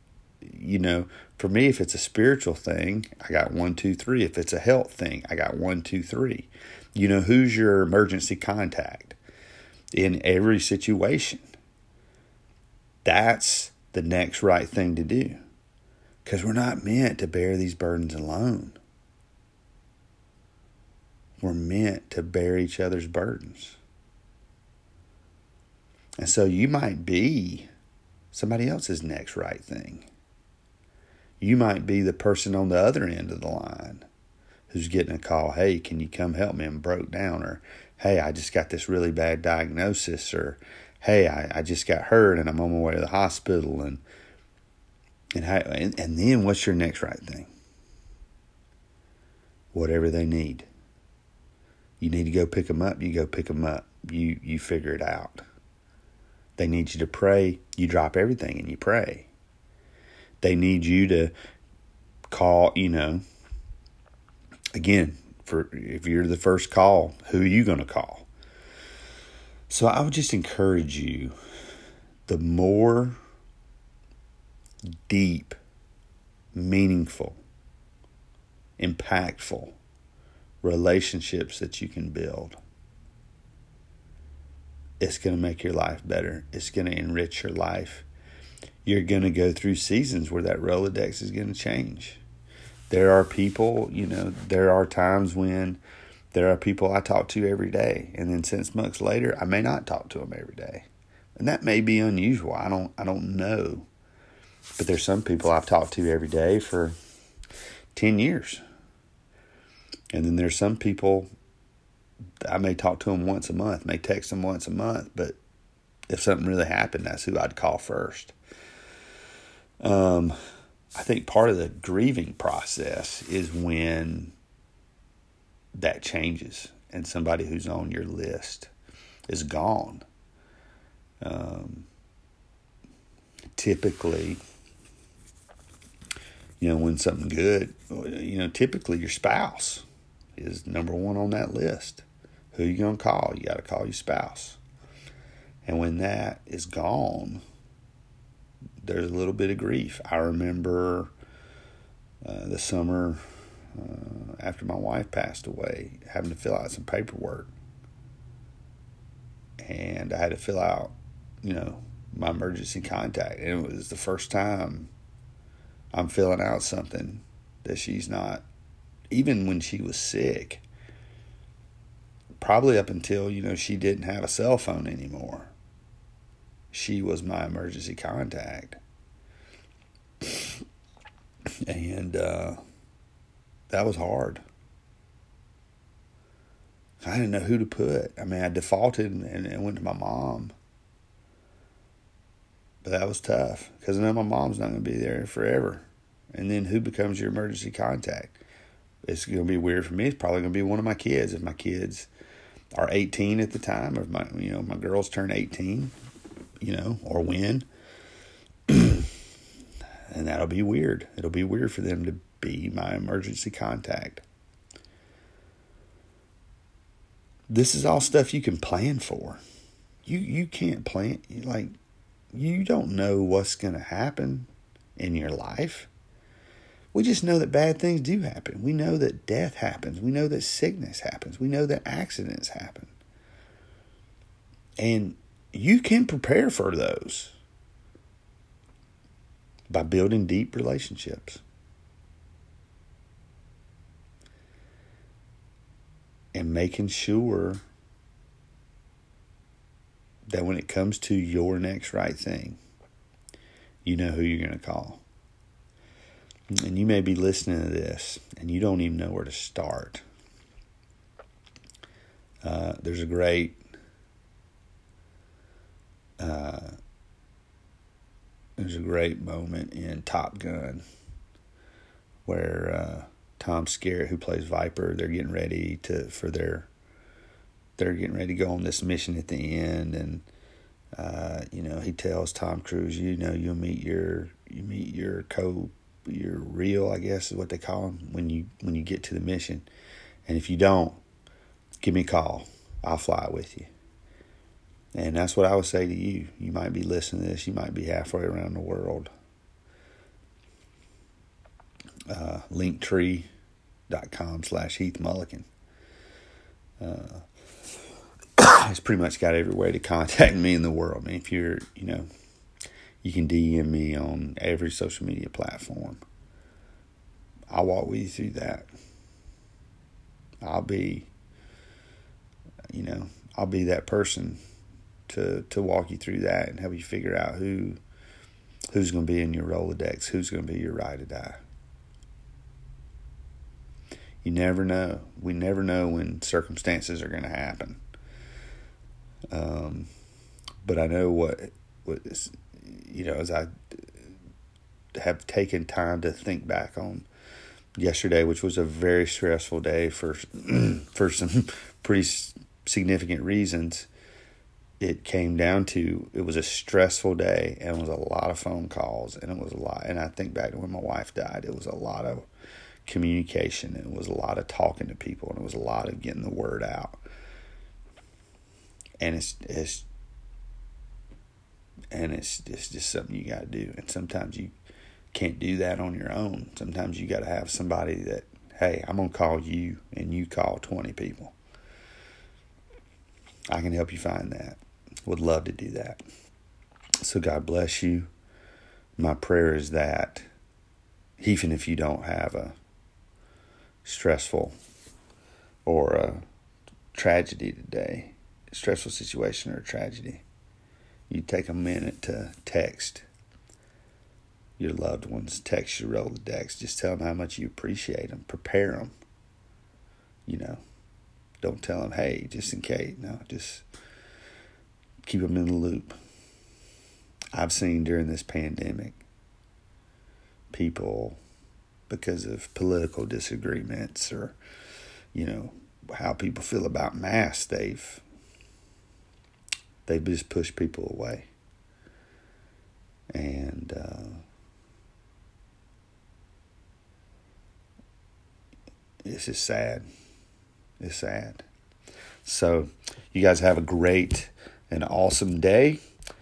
you know. For me, if it's a spiritual thing, I got one, two, three. If it's a health thing, I got one, two, three. You know, who's your emergency contact in every situation? That's the next right thing to do because we're not meant to bear these burdens alone. We're meant to bear each other's burdens. And so you might be somebody else's next right thing. You might be the person on the other end of the line who's getting a call, hey, can you come help me? I'm broke down, or hey, I just got this really bad diagnosis, or hey, I, I just got hurt and I'm on my way to the hospital, and and, how, and and then what's your next right thing? Whatever they need. You need to go pick them up. You go pick them up. You you figure it out. They need you to pray. You drop everything and you pray. They need you to call. You know, again, for if you're the first call, who are you going to call? So I would just encourage you the more deep, meaningful, impactful relationships that you can build, it's going to make your life better. It's going to enrich your life. You're going to go through seasons where that Rolodex is going to change there are people, you know, there are times when there are people I talk to every day, and then six months later, I may not talk to them every day, and that may be unusual. I don't, I don't know, but there's some people I've talked to every day for ten years, and then there's some people I may talk to them once a month, may text them once a month, but if something really happened, that's who I'd call first. Um, I think part of the grieving process is when that changes and somebody who's on your list is gone. Um, typically, you know, when something good, you know, typically your spouse is number one on that list. Who you gonna call? You got to call your spouse. And when that is gone, there's a little bit of grief. I remember uh, the summer uh, after my wife passed away, having to fill out some paperwork. And I had to fill out, you know, my emergency contact. And it was the first time I'm filling out something that she's not, even when she was sick, probably up until, you know, she didn't have a cell phone anymore she was my emergency contact. And uh, that was hard. I didn't know who to put. I mean, I defaulted and, and went to my mom. But that was tough because I know my mom's not going to be there forever. And then who becomes your emergency contact? It's going to be weird for me. It's probably going to be one of my kids. If my kids are 18 at the time, or if my you know my girls turn 18, you know, or when. and that'll be weird. It'll be weird for them to be my emergency contact. This is all stuff you can plan for. You you can't plan like you don't know what's going to happen in your life. We just know that bad things do happen. We know that death happens. We know that sickness happens. We know that accidents happen. And you can prepare for those by building deep relationships. And making sure that when it comes to your next right thing, you know who you're going to call. And you may be listening to this and you don't even know where to start. Uh, there's a great uh, there's a great moment in Top Gun where uh, Tom Skerritt, who plays Viper, they're getting ready to for their they're getting ready to go on this mission at the end, and uh, you know he tells Tom Cruise, you know, you'll meet your you meet your co your RIO, I guess is what they call him when you when you get to the mission, and if you don't, give me a call. I'll fly with you. And that's what I would say to you. You might be listening to this, you might be halfway around the world. Uh, linktree.com slash Heath Mulligan. Uh, it's pretty much got every way to contact me in the world. I mean, if you're, you know, you can DM me on every social media platform. I'll walk with you through that. I'll be, you know, I'll be that person to to walk you through that and help you figure out who who's going to be in your Rolodex, who's going to be your ride or die. You never know. We never know when circumstances are going to happen. Um, but I know what what is, you know as I have taken time to think back on yesterday, which was a very stressful day for for some pretty significant reasons it came down to it was a stressful day and it was a lot of phone calls and it was a lot and I think back to when my wife died it was a lot of communication and it was a lot of talking to people and it was a lot of getting the word out. And it's it's and it's it's just something you got to do. And sometimes you can't do that on your own. Sometimes you got to have somebody that hey I'm going to call you and you call 20 people. I can help you find that would love to do that. So God bless you. My prayer is that even if you don't have a stressful or a tragedy today, stressful situation or a tragedy, you take a minute to text your loved ones, text your Rolodex, just tell them how much you appreciate them, prepare them. You know, Don't tell them, hey, just in case. No, just keep them in the loop. I've seen during this pandemic people, because of political disagreements or, you know, how people feel about masks, they've they've just pushed people away. And uh, just sad. It's sad. So, you guys have a great and awesome day.